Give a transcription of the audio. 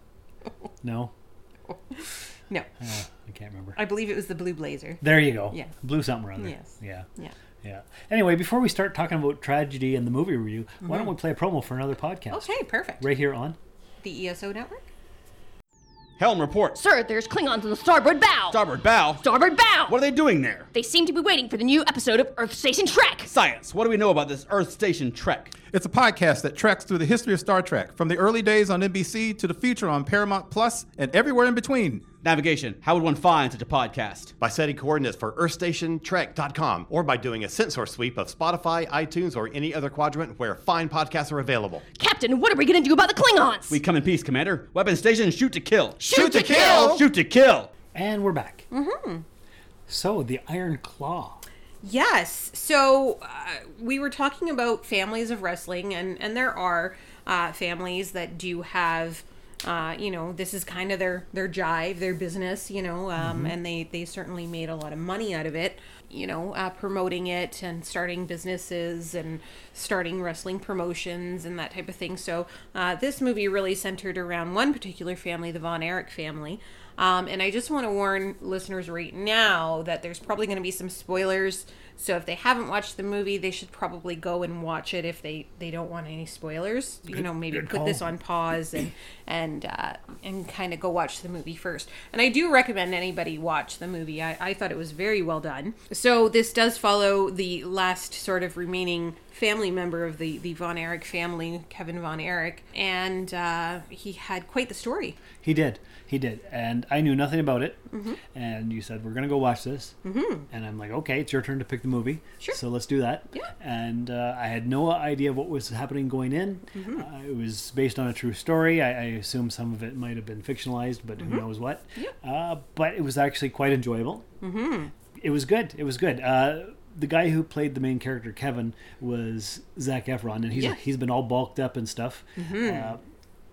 No? No, Uh, I can't remember. I believe it was the blue blazer. There you go. Yeah. Blue something or other. Yes. Yeah. Yeah. Yeah. Anyway, before we start talking about tragedy and the movie review, why don't we play a promo for another podcast? Mm-hmm. Okay, perfect. Right here on The ESO network. Helm reports. Sir, there's Klingons on the starboard bow! Starboard bow. starboard bow! What are they doing there? They seem to be waiting for the new episode of Earth Station Trek! Science. What do we know about this Earth Station trek? It's a podcast that tracks through the history of Star Trek, from the early days on NBC to the future on Paramount Plus and everywhere in between. Navigation. How would one find such a podcast? by setting coordinates for earthstationtrek.com or by doing a sensor sweep of Spotify, iTunes, or any other quadrant where fine podcasts are available. Captain, what are we gonna do about the Klingons? We come in peace, Commander. Weapon station. Shoot to kill. Shoot to kill! Shoot to kill. And we're back. Mm-hmm. So, the Iron Claw. Yes. So uh, we were talking about families of wrestling, and and there are uh, families that do have. Uh, you know, this is kind of their their jive, their business. You know, um, and they they certainly made a lot of money out of it. You know, uh, promoting it and starting businesses and starting wrestling promotions and that type of thing. So uh, this movie really centered around one particular family, the Von Erich family. Um, and I just want to warn listeners right now that there's probably going to be some spoilers. So if they haven't watched the movie, they should probably go and watch it if they, they don't want any spoilers. You know, maybe good put this call. on pause and and uh, and kind of go watch the movie first. And I do recommend anybody watch the movie. I, I thought it was very well done. So this does follow the last sort of remaining family member of the the Von Erich family, Kevin Von Erich, and uh, he had quite the story. He did. He did. And I knew nothing about it. And you said, we're going to go watch this. Mm-hmm. And I'm like, okay, it's your turn to pick the movie. Sure. So let's do that. Yeah. And uh, I had no idea what was happening going in. Uh, it was based on a true story. I, I assume some of it might have been fictionalized, but who knows what. Uh, but it was actually quite enjoyable. Mm-hmm. It was good. It was good. Uh, the guy who played the main character, Kevin, was Zach Efron, and he's, Yeah. Mm-hmm. he's been all bulked up and stuff. Uh,